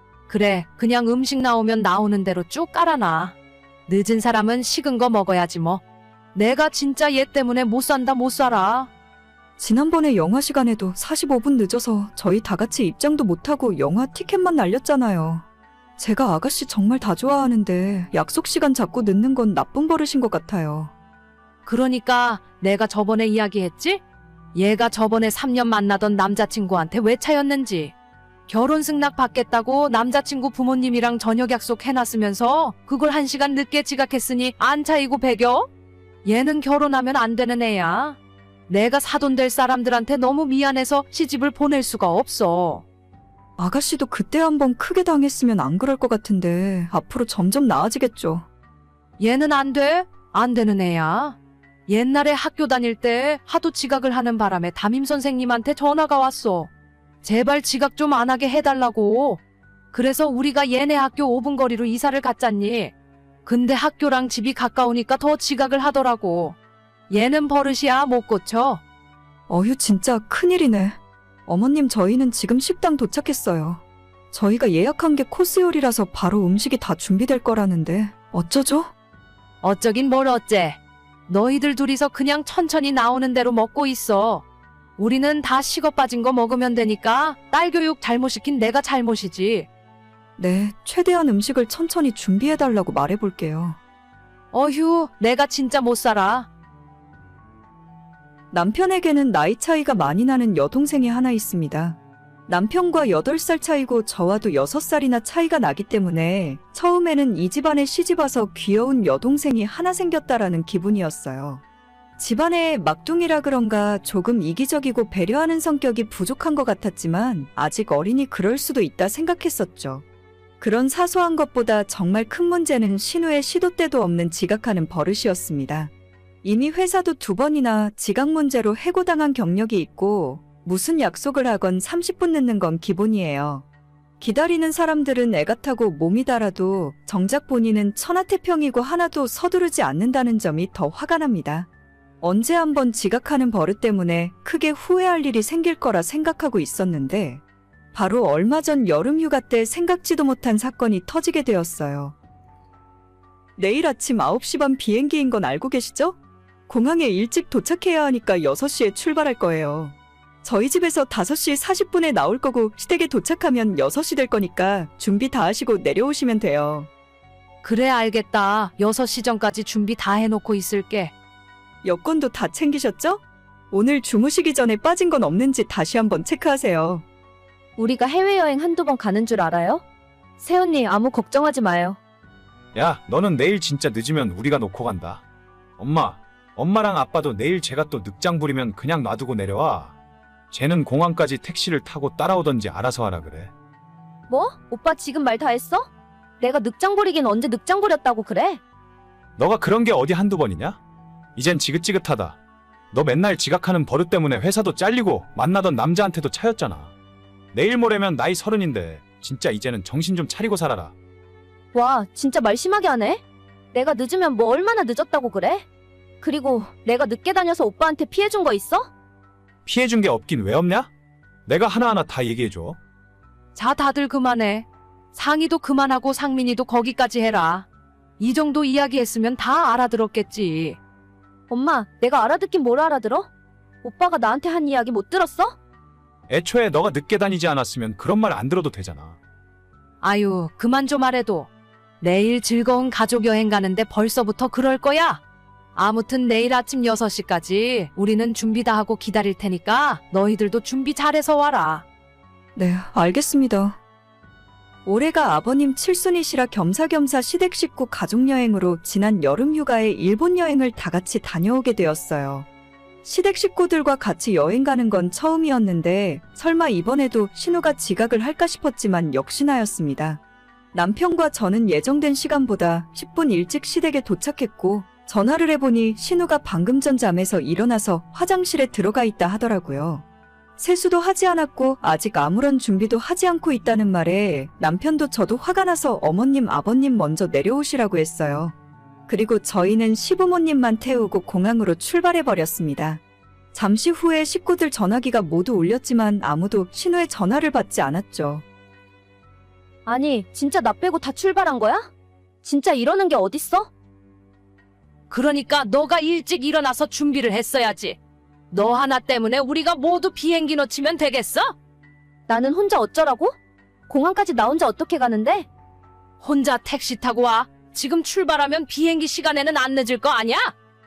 그래, 그냥 음식 나오면 나오는 대로 쭉 깔아놔. 늦은 사람은 식은 거 먹어야지 뭐. 내가 진짜 얘 때문에 못 산다 못 살아. 지난번에 영화 시간에도 45분 늦어서 저희 다 같이 입장도 못하고 영화 티켓만 날렸잖아요. 제가 아가씨 정말 다 좋아하는데 약속 시간 자꾸 늦는 건 나쁜 버릇인 것 같아요. 그러니까 내가 저번에 이야기했지? 얘가 저번에 3년 만나던 남자친구한테 왜 차였는지. 결혼 승낙 받겠다고 남자친구 부모님이랑 저녁 약속 해놨으면서 그걸 한 시간 늦게 지각했으니 안 차이고 배겨? 얘는 결혼하면 안 되는 애야. 내가 사돈 될 사람들한테 너무 미안해서 시집을 보낼 수가 없어. 아가씨도 그때 한번 크게 당했으면 안 그럴 것 같은데 앞으로 점점 나아지겠죠. 얘는 안 돼. 안 되는 애야. 옛날에 학교 다닐 때 하도 지각을 하는 바람에 담임 선생님한테 전화가 왔어. 제발 지각 좀 안 하게 해달라고. 그래서 우리가 얘네 학교 5분 거리로 이사를 갔잖니. 근데 학교랑 집이 가까우니까 더 지각을 하더라고. 얘는 버릇이야 못 고쳐. 어휴 진짜 큰일이네. 어머님 저희는 지금 식당 도착했어요. 저희가 예약한 게 코스 요리라서 바로 음식이 다 준비될 거라는데 어쩌죠? 어쩌긴 뭘 어째. 너희들 둘이서 그냥 천천히 나오는 대로 먹고 있어. 우리는 다 식어 빠진 거 먹으면 되니까 딸 교육 잘못 시킨 내가 잘못이지. 네, 최대한 음식을 천천히 준비해달라고 말해볼게요. 어휴, 내가 진짜 못 살아. 남편에게는 나이 차이가 많이 나는 여동생이 하나 있습니다. 남편과 8살 차이고 저와도 6살이나 차이가 나기 때문에 처음에는 이 집안에 시집와서 귀여운 여동생이 하나 생겼다라는 기분이었어요. 집안에 막둥이라 그런가 조금 이기적이고 배려하는 성격이 부족한 것 같았지만 아직 어리니 그럴 수도 있다 생각했었죠. 그런 사소한 것보다 정말 큰 문제는 신우의 시도 때도 없는 지각하는 버릇이었습니다. 이미 회사도 두 번이나 지각 문제로 해고당한 경력이 있고 무슨 약속을 하건 30분 늦는 건 기본이에요. 기다리는 사람들은 애가 타고 몸이 달아도 정작 본인은 천하태평이고 하나도 서두르지 않는다는 점이 더 화가 납니다. 언제 한번 지각하는 버릇 때문에 크게 후회할 일이 생길 거라 생각하고 있었는데 바로 얼마 전 여름 휴가 때 생각지도 못한 사건이 터지게 되었어요. 내일 아침 9시 반 비행기인 건 알고 계시죠? 공항에 일찍 도착해야 하니까 6시에 출발할 거예요. 저희 집에서 5시 40분에 나올 거고 시댁에 도착하면 6시 될 거니까 준비 다 하시고 내려오시면 돼요. 그래, 알겠다. 6시 전까지 준비 다 해놓고 있을게. 여권도 다 챙기셨죠? 오늘 주무시기 전에 빠진 건 없는지 다시 한번 체크하세요. 우리가 해외여행 한두 번 가는 줄 알아요? 새언니 아무 걱정하지 마요. 야, 너는 내일 진짜 늦으면 우리가 놓고 간다. 엄마, 엄마랑 아빠도 내일 제가 또 늑장 부리면 그냥 놔두고 내려와. 쟤는 공항까지 택시를 타고 따라오던지 알아서 하라 그래. 뭐? 오빠 지금 말 다 했어? 내가 늑장 부리긴 언제 늑장 부렸다고 그래? 너가 그런 게 어디 한두 번이냐? 이젠 지긋지긋하다. 너 맨날 지각하는 버릇 때문에 회사도 잘리고 만나던 남자한테도 차였잖아. 내일 모레면 나이 서른인데 진짜 이제는 정신 좀 차리고 살아라. 와, 진짜 말 심하게 하네? 내가 늦으면 뭐 얼마나 늦었다고 그래? 그리고 내가 늦게 다녀서 오빠한테 피해준 거 있어? 피해준 게 없긴 왜 없냐? 내가 하나하나 다 얘기해줘. 자, 다들 그만해. 상희도 그만하고 상민이도 거기까지 해라. 이 정도 이야기했으면 다 알아들었겠지. 엄마, 내가 알아듣긴 뭘 알아들어? 오빠가 나한테 한 이야기 못 들었어? 애초에 너가 늦게 다니지 않았으면 그런 말 안 들어도 되잖아. 아유, 그만 좀 하래도. 내일 즐거운 가족 여행 가는데 벌써부터 그럴 거야? 아무튼 내일 아침 6시까지 우리는 준비 다 하고 기다릴 테니까 너희들도 준비 잘해서 와라. 네, 알겠습니다. 올해가 아버님 칠순이시라 겸사겸사 시댁 식구 가족여행으로 지난 여름 휴가에 일본 여행을 다 같이 다녀오게 되었어요. 시댁 식구들과 같이 여행 가는 건 처음이었는데 설마 이번에도 신우가 지각을 할까 싶었지만 역시나였습니다. 남편과 저는 예정된 시간보다 10분 일찍 시댁에 도착했고 전화를 해보니 신우가 방금 전 잠에서 일어나서 화장실에 들어가 있다 하더라고요. 세수도 하지 않았고 아직 아무런 준비도 하지 않고 있다는 말에 남편도 저도 화가 나서 어머님 아버님 먼저 내려오시라고 했어요. 그리고 저희는 시부모님만 태우고 공항으로 출발해 버렸습니다. 잠시 후에 식구들 전화기가 모두 울렸지만 아무도 신우의 전화를 받지 않았죠. 아니, 진짜 나 빼고 다 출발한 거야? 진짜 이러는 게 어딨어? 그러니까 너가 일찍 일어나서 준비를 했어야지. 너 하나 때문에 우리가 모두 비행기 놓치면 되겠어? 나는 혼자 어쩌라고? 공항까지 나 혼자 어떻게 가는데? 혼자 택시 타고 와. 지금 출발하면 비행기 시간에는 안 늦을 거 아니야?